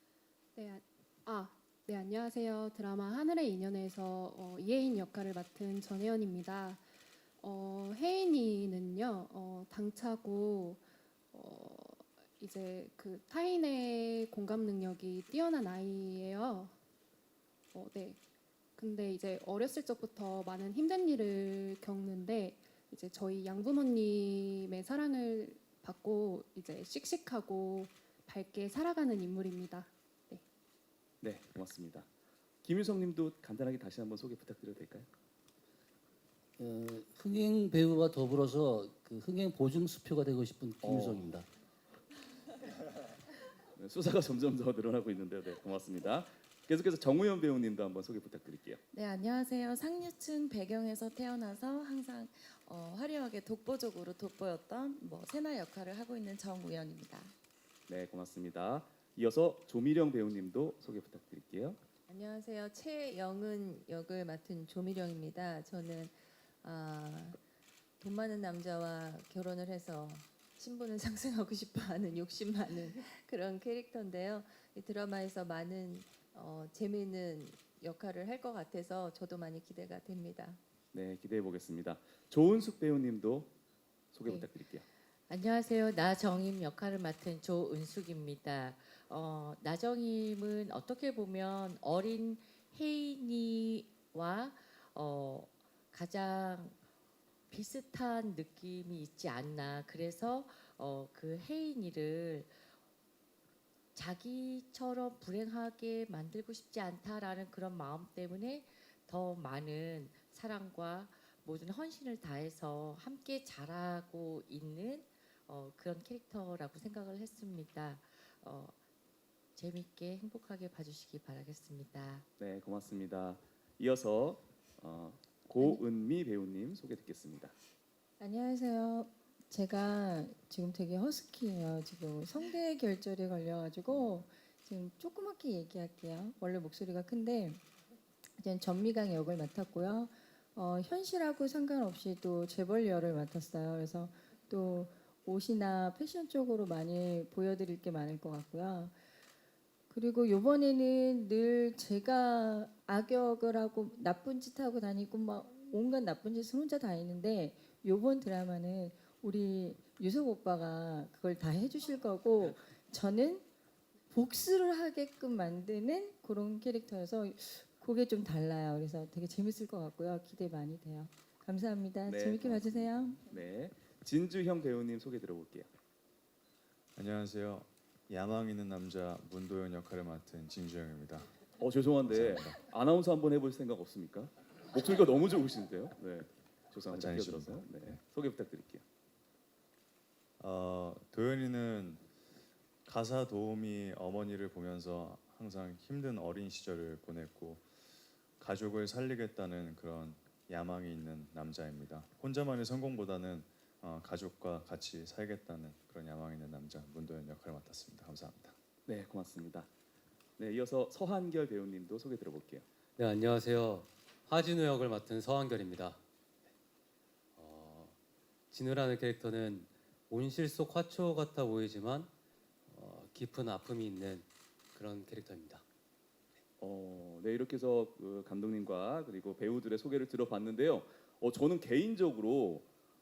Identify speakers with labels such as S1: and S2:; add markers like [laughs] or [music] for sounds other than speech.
S1: 네, 아, 아, 네 안녕하세요. 드라마 하늘의 인연에서 어, 이혜인 역할을 맡은 전혜연입니다. 어, 혜인이는요 어, 당차고 어, 이제 그 타인의 공감 능력이 뛰어난 아이예요. 어, 네. 근데 이제 어렸을 적부터 많은 힘든 일을 겪는데 이제 저희 양부모님의 사랑을 받고 이제 씩씩하고 밝게 살아가는 인물입니다.
S2: 네, 고맙습니다. 김유성님도 간단하게 다시 한번 소개 부탁드려도 될까요?
S3: 어, 흥행 배우와 더불어서 그 흥행 보증 수표가 되고 싶은 김유성입니다.
S2: 네, 수사가 점점 더 늘어나고 있는데요. 네, 고맙습니다. 계속해서 정우현 배우님도 한번 소개 부탁드릴게요.
S4: 네 안녕하세요. 상류층 배경에서 태어나서 항상 어, 화려하게 독보적으로 돋보였던 뭐 세나 역할을 하고 있는 정우연입니다.
S2: 네, 고맙습니다. 이어서 조미령 배우님도 소개 부탁드릴게요.
S5: 안녕하세요. 최영은 역을 맡은 조미령입니다. 저는 아, 돈 많은 남자와 결혼을 해서 신분을 [laughs] 상승하고 싶어하는 욕심 많은 그런 캐릭터인데요. 이 드라마에서 많은 어, 재미있는 역할을 할 것 같아서 저도 많이 기대가 됩니다.
S2: 네, 기대해 보겠습니다. 조은숙 배우님도 소개
S6: 네.
S2: 부탁드릴게요.
S6: 안녕하세요. 나정임 역할을 맡은 조은숙입니다. 어, 나정임은 어떻게 보면 어린 혜인이와 어, 가장 비슷한 느낌이 있지 않나. 그래서 어, 그 혜인이를 자기처럼 불행하게 만들고 싶지 않다라는 그런 마음 때문에 더 많은 사랑과 모든 헌신을 다해서 함께 자라고 있는 어, 그런 캐릭터라고 생각을 했습니다. 어, 재밌게 행복하게 봐주시기 바라겠습니다.
S2: 네, 고맙습니다. 이어서 어, 고은미 배우님 소개 듣겠습니다.
S7: 안녕하세요. 제가 지금 되게 허스키해요. 지금 성대 결절이 걸려가지고 지금 조그맣게 얘기할게요. 원래 목소리가 큰데 이제 전미강 역을 맡았고요. 어, 현실하고 상관없이 또 재벌 역을 맡았어요. 그래서 또 옷이나 패션 쪽으로 많이 보여드릴 게 많을 것 같고요. 그리고 이번에는 늘 제가 악역을 하고 나쁜 짓 하고 다니고 막 온갖 나쁜 짓을 혼자 다니는데 요번 드라마는 우리 유석 오빠가 그걸 다 해주실 거고 저는 복수를 하게끔 만드는 그런 캐릭터여서 그게 좀 달라요. 그래서 되게 재밌을 것 같고요. 기대 많이 돼요. 감사합니다.
S2: 네,
S7: 재밌게 봐주세요.
S2: 네, 진주형 배우님 소개 들어볼게요.
S8: 안녕하세요. 야망 있는 남자 문도현 역할을 맡은 진주영입니다.
S2: 어 죄송한데
S8: 감사합니다.
S2: 아나운서 한번 해볼 생각 없습니까? 목소리가 너무 좋으신데요. 네, 죄송합니다.
S8: 아,
S2: 끼어들어서. 네, 소개 부탁드릴게요.
S8: 어, 도현이는 가사 도우미 어머니를 보면서 항상 힘든 어린 시절을 보냈고 가족을 살리겠다는 그런 야망이 있는 남자입니다. 혼자만의 성공보다는 어, 가족과 같이 살겠다는 그런 야망 있는 남자 문도현 역할을 맡았습니다. 감사합니다.
S2: 네, 고맙습니다. 네, 이어서 서한결 배우님도 소개 들어볼게요.
S9: 네 안녕하세요. 하진우 역을 맡은 서한결입니다. 어, 진우라는 캐릭터는 온실 속 화초 같아 보이지만 어, 깊은 아픔이 있는 그런 캐릭터입니다.
S2: 어, 네 이렇게 해서 그 감독님과 그리고 배우들의 소개를 들어봤는데요. 어, 저는 개인적으로